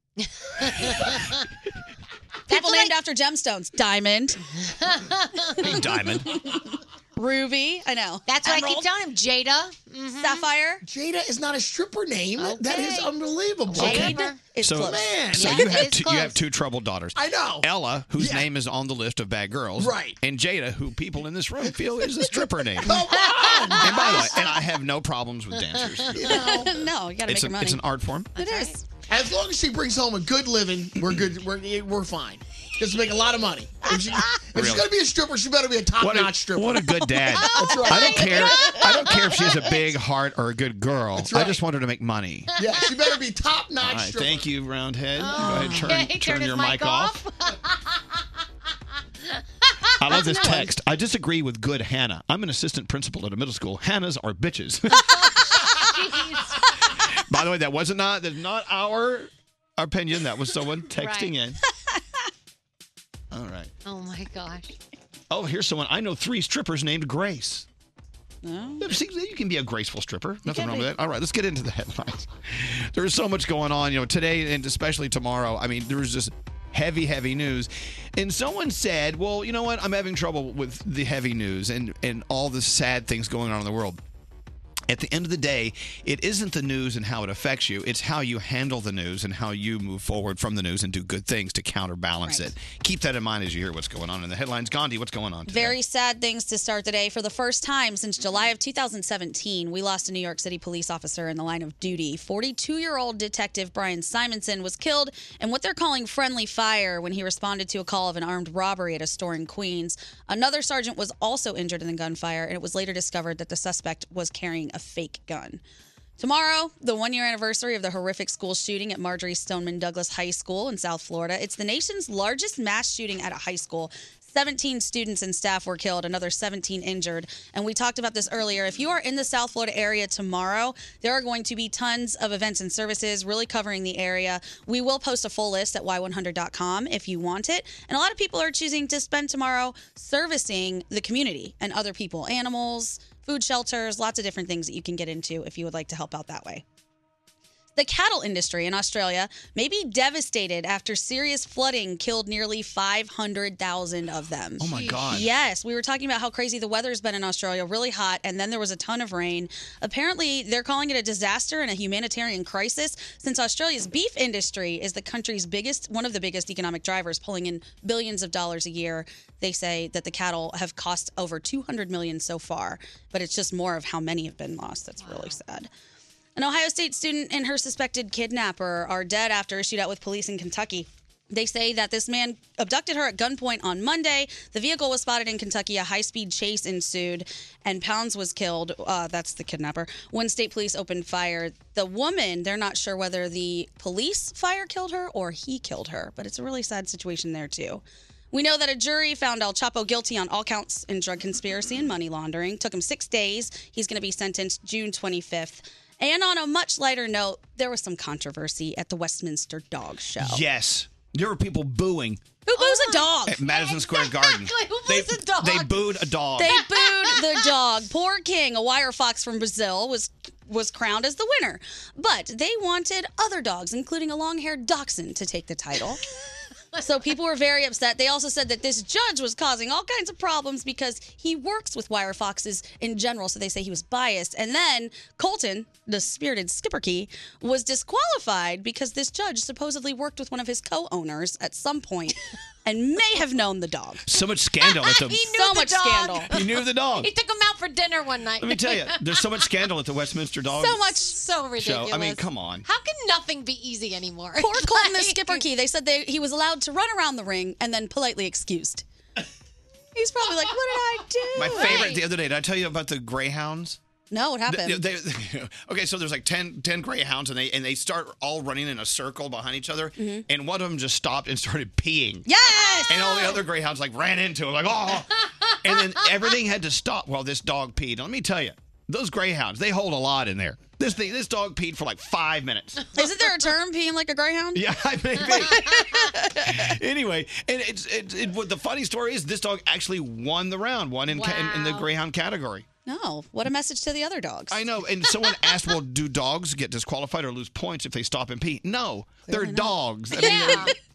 People named after gemstones. Diamond. Diamond. Ruby. I know. That's why I keep telling him. Jada. Mm-hmm. Sapphire. Jada is not a stripper name. That is unbelievable. Jade is so, Man. so you have two, you have two troubled daughters. I know. Ella, whose name is on the list of bad girls, Right. Oh, And Jada, who people in this room feel is a stripper name. Come on. And by the way, and I have no problems with dancers. no, you gotta make it's, your an, money. it's an art form. It is. As long as she brings home a good living, we're good. We're, we're fine. Just make a lot of money. If, she, if she's Really? gonna be a stripper, she better be a What a, top-notch stripper. what a good dad. That's right. I don't care. I don't care if she has a big heart or a good girl. I just want her to make money. Yeah, she better be top-notch. All right, stripper. thank you, Roundhead. Go ahead, turn, Oh. Okay, turn turn his your mic off. I love this That's nice. text. I disagree with good Hannah. I'm an assistant principal at a middle school. Hannahs are bitches. By the way, that wasn't not that's not our opinion. That was someone texting in. All right. Oh my gosh. Oh, here's someone. I know three strippers named Grace. No. See, Oh. You can be a graceful stripper. Nothing wrong with that. All right, let's get into the headlines. There's so much going on, you know, today and especially tomorrow. I mean, there was just heavy, heavy news. And someone said, well, you know what? I'm having trouble with the heavy news and, and all the sad things going on in the world. At the end of the day, it isn't the news and how it affects you. It's how you handle the news and how you move forward from the news and do good things to counterbalance it. Keep that in mind as you hear what's going on in the headlines. Gandhi, what's going on? Very sad things to start the day. For the first time since July of 2017, we lost a New York City police officer in the line of duty. 42 year old Detective Brian Simonson was killed in what they're calling friendly fire when he responded to a call of an armed robbery at a store in Queens. Another sergeant was also injured in the gunfire, and it was later discovered that the suspect was carrying a fake gun. Tomorrow, the one year anniversary of the horrific school shooting at Marjorie Stoneman Douglas High School in South Florida. It's the nation's largest mass shooting at a high school. 17 students and staff were killed, another 17 injured. And we talked about this earlier. If you are in the South Florida area tomorrow, there are going to be tons of events and services really covering the area. We will post a full list at y100.com if you want it. And a lot of people are choosing to spend tomorrow servicing the community and other people, animals, food shelters, lots of different things that you can get into if you would like to help out that way. The cattle industry in Australia may be devastated after serious flooding killed nearly 500,000 of them. Oh, my God. Yes, we were talking about how crazy the weather's been in Australia, really hot, and then there was a ton of rain. Apparently, they're calling it a disaster and a humanitarian crisis since Australia's beef industry is the country's biggest, one of the biggest economic drivers, pulling in billions of dollars a year. They say that the cattle have cost over 200 million so far, but it's just more of how many have been lost. That's really sad. An Ohio State student and her suspected kidnapper are dead after a shootout with police in Kentucky. They say that this man abducted her at gunpoint on Monday. The vehicle was spotted in Kentucky. A high speed chase ensued, and Pounds was killed. Uh, that's the kidnapper. When state police opened fire, the woman, they're not sure whether the police fire killed her or he killed her, but it's a really sad situation there, too. We know that a jury found El Chapo guilty on all counts in drug conspiracy and money laundering. Took him six days. He's going to be sentenced June 25th. And on a much lighter note, there was some controversy at the Westminster Dog Show. Yes. There were people booing Who boos a dog? at Madison Square Garden. Who They, boos a dog? they booed a dog. They booed the dog. Poor King, a wire fox from Brazil, was was crowned as the winner. But they wanted other dogs, including a long-haired dachshund, to take the title. So people were very upset. They also said that this judge was causing all kinds of problems because he works with wire foxes in general. So they say he was biased. And then Colton, the spirited skipperkey, was disqualified because this judge supposedly worked with one of his co-owners at some point and may have known the dog. So much scandal at the. He knew So the much dog. scandal. He knew the dog. He took him out for dinner one night. Let me tell you, there's so much scandal at the Westminster Dog so much, so ridiculous. Show. I mean, come on. How can nothing be easy anymore? Poor Colton the skipper key. They said they, he was allowed to run around the ring and then politely excused. He's probably like, "What did I do?" My favorite the other day. Did I tell you about the greyhounds? No, what happened? They- they- okay, so there's like 10, 10 greyhounds, and they and they start all running in a circle behind each other, Mhm. and one of them just stopped and started peeing. Yes. And all the other greyhounds like ran into him, like oh, and then everything had to stop while this dog peed. Let me tell you, those greyhounds they hold a lot in there. This thing, this dog peed for like five minutes. Isn't there a term peeing like a greyhound? Yeah, I mean, anyway, and it's it, it, what the funny story is this dog actually won the round, won in, ca- in, in the greyhound category. No. What a message to the other dogs. I know. And someone asked, "Well, do dogs get disqualified or lose points if they stop and pee?" No, they're dogs. I mean, they're-